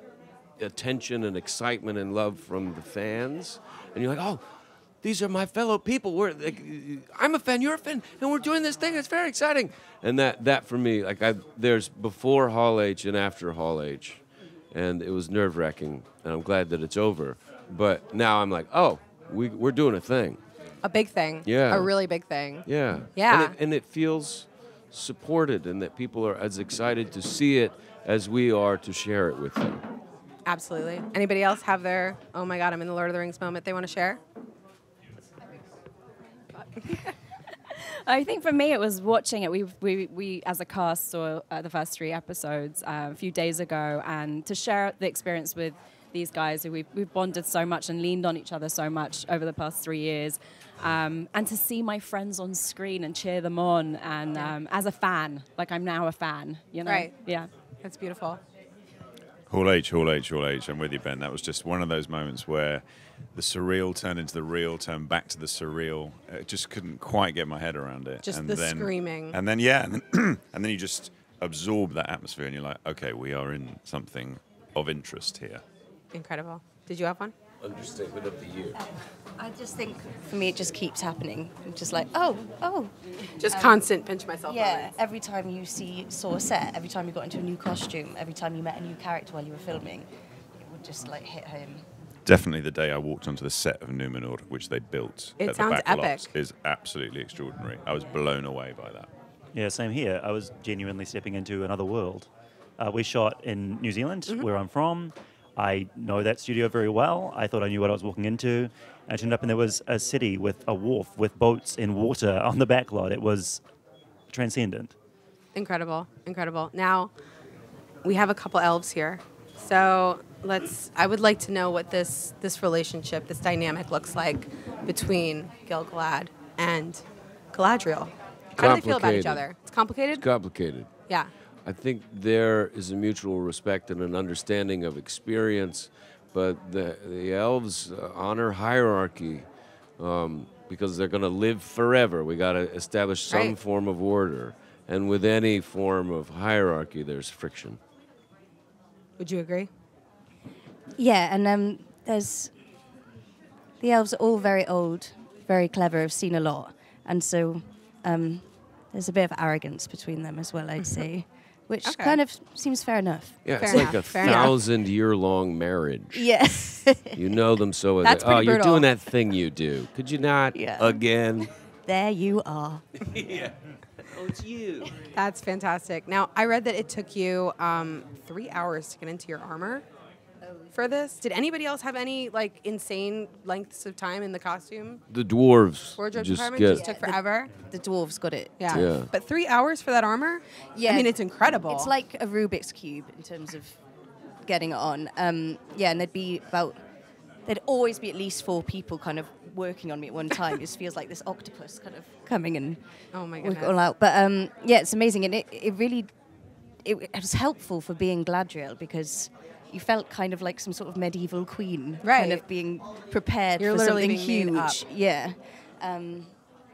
attention and excitement and love from the fans, and you're like, oh. These are my fellow people. We're, like, I'm a fan, you're a fan, and we're doing this thing. It's very exciting. And that, that for me, like I, there's before Hall H and after Hall H and it was nerve wracking, and I'm glad that it's over. But now I'm like, oh, we, we're doing a thing. A big thing. Yeah. A really big thing. Yeah. Yeah. And it, and it feels supported, and that people are as excited to see it as we are to share it with them. Absolutely. Anybody else have their, oh my God, I'm in the Lord of the Rings moment they want to share? I think for me, it was watching it. We, we, we as a cast, saw uh, the first three episodes uh, a few days ago, and to share the experience with these guys who we've, we've bonded so much and leaned on each other so much over the past three years, um, and to see my friends on screen and cheer them on, and um, as a fan, like I'm now a fan, you know? Right. Yeah. That's beautiful. Hall H, Hall H, Hall H. I'm with you, Ben. That was just one of those moments where the surreal turned into the real, turned back to the surreal. I just couldn't quite get my head around it. Just and the then, screaming. And then, yeah, and then, and then you just absorb that atmosphere and you're like, okay, we are in something of interest here. Incredible. Did you have one? Understatement of the year. I just think for me, it just keeps happening. I'm just like, oh, oh. Just constant pinch myself. Yeah, moments. every time you see saw a set, every time you got into a new costume, every time you met a new character while you were filming, it would just like hit home. Definitely the day I walked onto the set of Numenor, which they built It at sounds the back lots, epic. is absolutely extraordinary. I was blown away by that. Yeah, same here. I was genuinely stepping into another world. Uh, we shot in New Zealand, where I'm from. I know that studio very well. I thought I knew what I was walking into. And I turned up, and there was a city with a wharf with boats in water on the back lot. It was transcendent. Incredible. Incredible. Now, we have a couple elves here. So let's I would like to know what this this relationship, this dynamic looks like between Gil-galad and Galadriel. How do they feel about each other? It's complicated? It's complicated. yeah. I think there is a mutual respect and an understanding of experience, but the, the elves uh, honor hierarchy um, because they're going to live forever. We got to establish some Right. form of order, and with any form of hierarchy, there's friction. Would you agree? Yeah, and um, there's the elves are all very old, very clever, have seen a lot, and so um, there's a bit of arrogance between them as well. I'd say which Okay. kind of seems fair enough. Yeah, Fair it's like a fair enough. thousand year long marriage. Yes. You know them so well. That's oh, pretty you're brutal. doing that thing you do. Could you not Yeah. again? there you are. Oh, it's you. That's fantastic. Now, I read that it took you um, three hours to get into your armor for this. Did anybody else have any like insane lengths of time in the costume? The dwarves Wardrobe just department get. just took forever. The dwarves got it. Yeah. Yeah. But three hours for that armor? Yeah. I mean, it's incredible. It's like a Rubik's cube in terms of getting it on. Um, yeah, and there'd be about there'd always be at least four people kind of working on me at one time. it just feels like this octopus kind of coming and Oh my work it goodness. all out. But um, yeah, it's amazing, and it, it really it, it was helpful for being Galadriel because. You felt kind of like some sort of medieval queen, Right. kind of being prepared You're for something being made up. huge. Yeah, um,